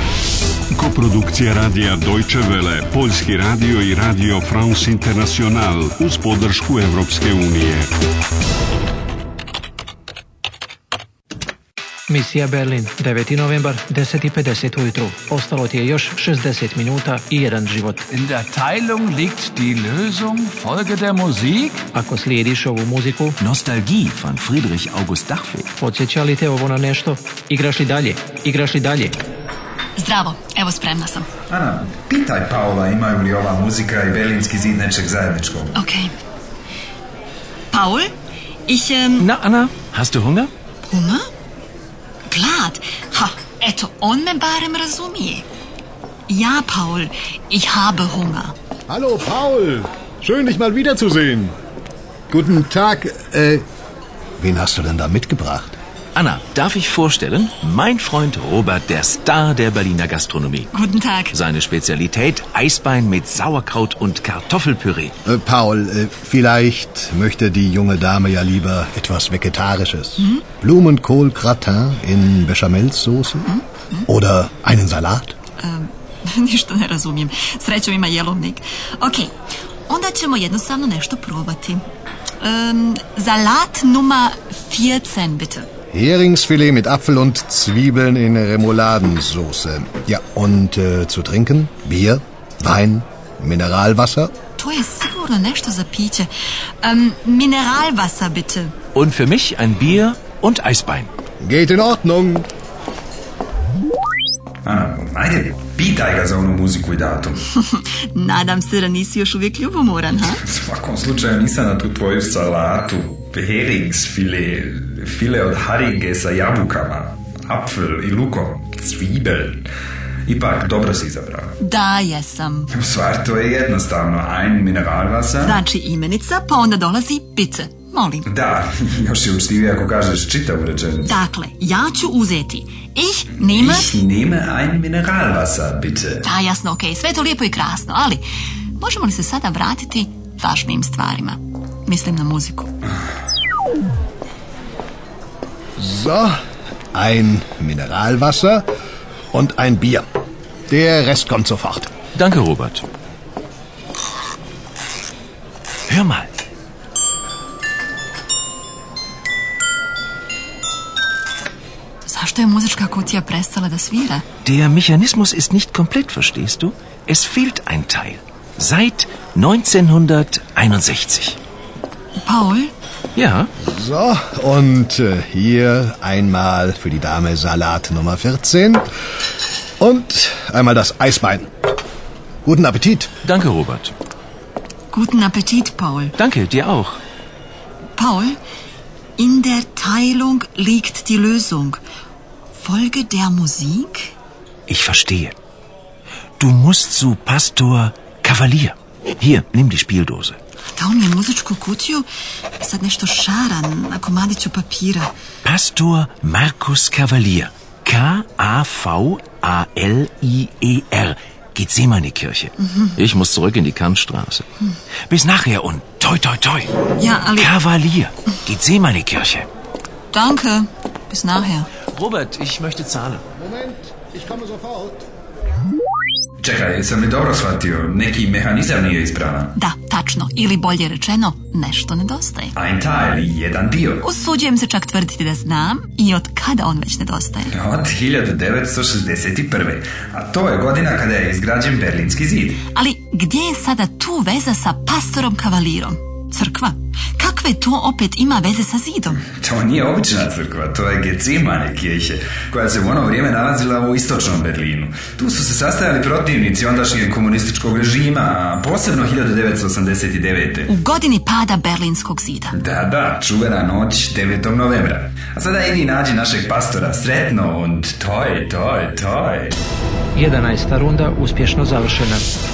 Koprodukcija radija Deutsche Welle, Poljski radio i radio France International uz podršku Europske unije. Misija Berlin, 9. novembar, 10.50 ujutru. Ostalo ti je još 60 minuta i jedan život. In der Teilung liegt die Lösung. Folge der Musik. Ako slijediš ovu muziku, Nostalgie von Friedrich August Dachweg. podsjeća li te ovo na nešto? Igraš li dalje? Igraš li dalje? Zdravo, evo spremna sam. Ana, pitaj Paola imaju li ova muzika i Berlinski zid nečeg zajedničkog. Okay. Paul, ich, ähm, Na, Ana, Hast du Hunger? Hunger? Glad. Ha, eto, on me barem razumije. Ja, Paul, ich habe Hunger. Hallo Paul, schön dich mal wiederzusehen. Guten Tag, äh, wen hast du denn da mitgebracht? Anna, darf ich vorstellen? Mein Freund Robert, der Star der Berliner Gastronomie. Guten Tag. Seine Spezialität Eisbein mit Sauerkraut und Kartoffelpüree. Äh, Paul, äh, vielleicht möchte die junge Dame ja lieber etwas Vegetarisches. Blumenkohl-Gratin in Bechamelsoße oder einen Salat. Ähm, ništa ne razumijem. Srećom ima jelovnik. Ok, onda ćemo jednostavno nešto probati. Ähm, Salat Nummer 14, bitte. Heringsfilet mit Apfel und Zwiebeln in Remouladensoße. Ja, und äh, zu trinken? Bier, Wein, Mineralwasser? To je sigurno nešto za piće. Ähm, Mineralwasser, bitte. Und für mich ein Bier und Eisbein. Geht in Ordnung. Ana, ajde, pitaj ga za onu muziku i datum. Nadam se da nisi još uvijek ljubomoran, ha? U svakom slučaju nisam na tu tvoju salatu. Herings file, file od haringe sa jabukama, apfel i lukom, cvibel. Ipak, dobro si izabrao. Da, jesam. Stvar to je jednostavno. Ein mineralvasa. Znači imenica, pa onda dolazi bitte. Molim. Da, još je učtivije ako kažeš čitavu rečenicu. Dakle, ja ću uzeti. Ich nehme... Ich nehme ein mineralvasa, bitte. Da, jasno, okej, sve je to lijepo i krasno, ali možemo li se sada vratiti važnijim stvarima? Mislim na muziku. So, ein Mineralwasser und ein Bier. Der Rest kommt sofort. Danke, Robert. Hör mal. Zašto je muzička kutija prestala da svira? Der Mechanismus ist nicht komplett, verstehst du? Es fehlt ein Teil. Seit 1961. Paul, Ja, So, und äh, hier einmal für die Dame Salat Nummer 14 und einmal das Eisbein. Guten Appetit. danke, Robert. guten appetit, Paul. Danke, dir auch. Paul, in der Teilung liegt die Lösung. Folge der Musik? Ich verstehe. Du musst zu Pastor Kavalier. Hier, nimm die Spieldose. Dao mi je muzičku kutiju, sad nešto šara na komadiću papira. Pastor Markus Kavalier. K-A-V-A-L-I-E-R. Geht Seemannekirche. E Ich muss zurück in die Kantstraße. Bis nachher und toi toi toi. Ja, ali... Kavalier. Geht Seemannekirche. Danke, bis nachher. Robert, ich möchte zahlen. Moment, ich komme sofort. Čekaj, jesam li dobro shvatio? Neki mehanizam nije ispravan. Da, tačno, ili bolje rečeno, nešto nedostaje. Ein Teil, jedan dio. Usuđujem se čak tvrditi da znam i od kada on već nedostaje. Od 1961. A to je godina kada je izgrađen Berlinski zid. Ali gdje je sada tu veza sa pastorom kavalirom? Crkva? Kakve to opet ima veze sa zidom? To nije obična crkva, to je Getsimane kirche, koja se u ono vrijeme nalazila u istočnom Berlinu. Tu su se sastajali protivnici ondašnjeg komunističkog režima, a posebno 1989. U godini pada Berlinskog zida. Da, da, čuvena noć 9. novembra. A sada idi i nađi našeg pastora, sretno, und toj, toj, toj. 11. runda uspješno završena.